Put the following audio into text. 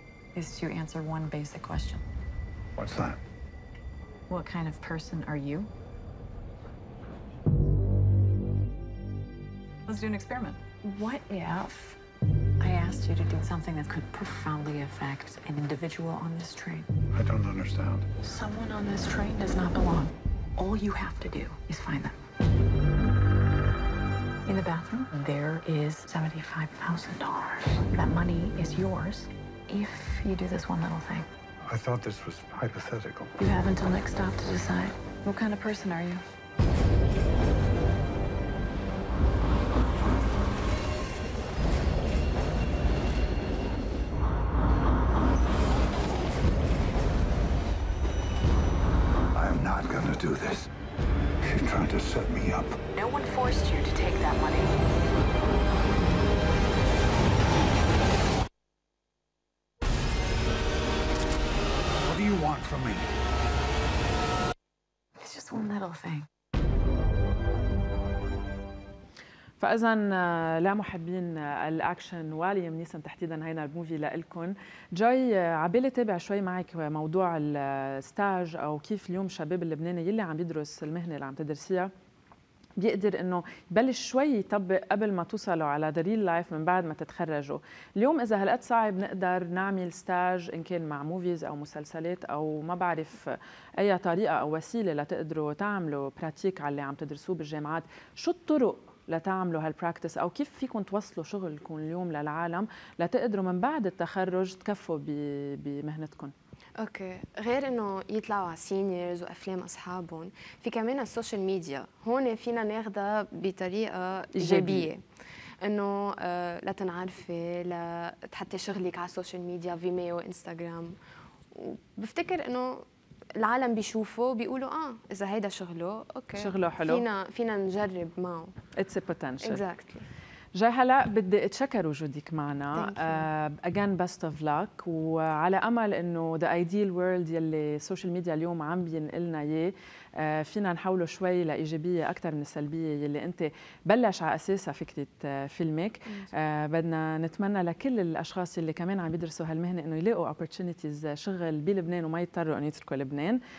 is to answer one basic question. What's that? What kind of person are you? Let's do an experiment. What if I asked you to do something that could profoundly affect an individual on this train? I don't understand. Someone on this train does not belong. All you have to do is find them. In the bathroom, there is $75,000. That money is yours if you do this one little thing. I thought this was hypothetical. You have until next stop to decide. What kind of person are you? Just one little thing. فاذا لمحبين الأكشن وليام نيسون تحديدا هيدا الموفي لإلكم جاي عبالي تابع شوي معك موضوع الستاج أو كيف اليوم الشباب اللبناني يلي عم يدرس المهنة اللي عم تدرسيها بيقدر إنه يبلش شوي يطبق قبل ما توصلوا على ذا ريل لايف من بعد ما تتخرجوا، اليوم إذا هالقد صعب نقدر نعمل ستاج إن كان مع موفيز أو مسلسلات أو ما بعرف أي طريقة أو وسيلة لتقدروا تعملوا براتيك على اللي عم تدرسوه بالجامعات، شو الطرق لتعملوا هالبراكتس أو كيف فيكم توصلوا شغلكم اليوم للعالم لتقدروا من بعد التخرج تكفوا بمهنتكم؟ أوكي. غير إنه يطلعوا على سينيورز وأفلام أصحابهم في كمان السوشيال ميديا هون فينا ناخذها بطريقة إيجابية. إنه آه لتنعرفي لتحطي شغلك على السوشيال ميديا فيميو انستغرام وبفتكر إنه العالم بيشوفوا بيقولوا آه إذا هيدا شغله أوكي. شغله حلو. فينا فينا نجرب معه. اتس بوتنشال اكزاكتلي جاي هلا بدي اتشكر وجودك معنا. اجين بيست اوف لاك وعلى أمل إنه ذا ايديال وورلد يلي السوشيال ميديا اليوم عم بينقلنا إياه آه، فينا نحوله شوي لإيجابية أكثر من السلبية يلي أنت بلش على أساسها فكرة آه، فيلمك. آه، بدنا نتمنى لكل الأشخاص اللي كمان عم يدرسوا هالمهنة إنه يلاقوا opportunities شغل بلبنان وما يضطروا ان يتركوا لبنان.